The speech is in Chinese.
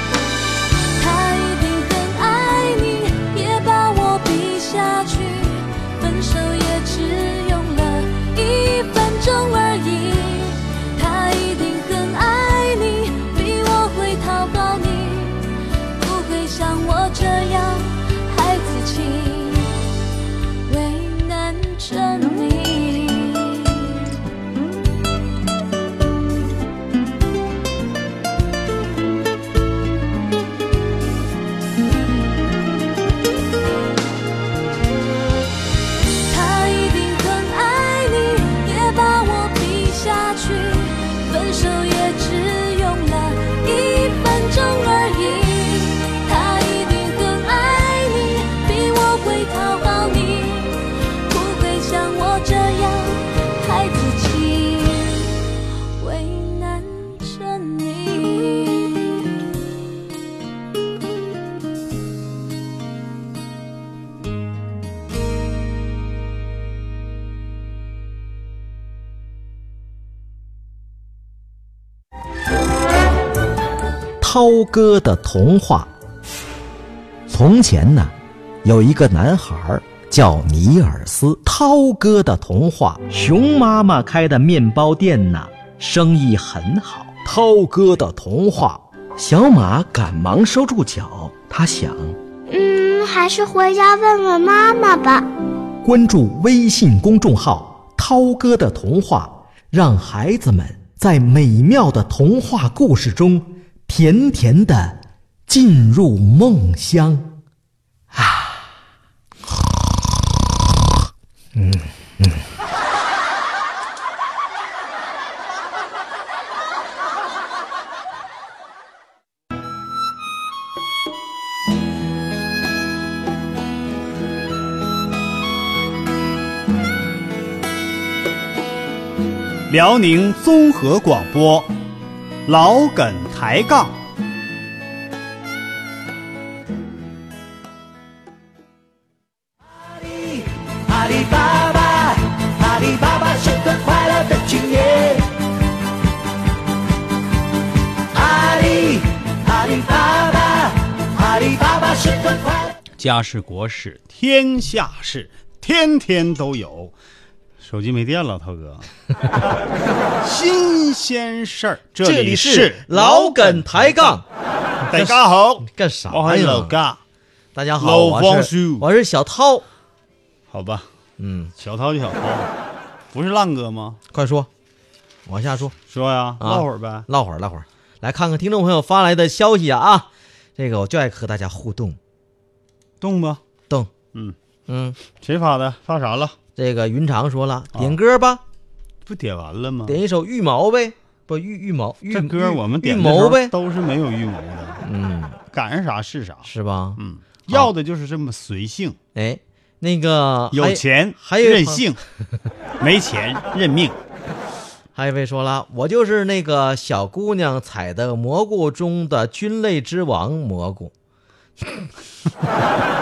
他一定很爱你，也把我比下去，分手也只用了一分钟而已。他一定很爱你，比我会讨好你，不会像我这样孩子气，为难着你。他一定很爱你，也把我比下去，分手也只用了一分钟而已。他一定很爱你，比我会讨好你，不会像我这样孩子气，为难着你。涛哥的童话。从前呢，有一个男孩儿叫尼尔斯。涛哥的童话，熊妈妈开的面包店呢，生意很好。涛哥的童话，小马赶忙收住脚。他想，嗯，还是回家问问妈妈吧。关注微信公众号“涛哥的童话”，让孩子们在美妙的童话故事中，甜甜的进入梦乡。辽宁综合广播，老梗抬杠。阿里巴巴，阿里巴巴是个快乐的青年。阿里，阿里巴巴，阿里巴巴是个快乐。家事国事天下事，天天都有。手机没电了，涛 哥。新鲜事儿，这里老梗抬杠，大家 好，干啥我喊老呀？嘎，大家好，哎老我王是叔我是小涛。好吧，嗯，小涛就小涛，不是浪哥吗？快说，往下说，说呀，啊唠会儿呗。唠会儿，唠会儿，来看看听众朋友发来的消息啊啊！这个我就爱和大家互动动吧，动。嗯嗯，谁发的？发啥了？这个云长说啊了，点歌吧，不点完了吗？啊点一首《预谋》呗，不预预谋，预这歌我们预点的时谋候呗，都是没有预谋的，嗯，赶上啥是啥。是吧？嗯，要的就是这么随性，哎，那个有钱还有一任朋性， 没钱认命。还有一位说了，我就是那个小姑娘采的蘑菇中的菌类之王蘑菇。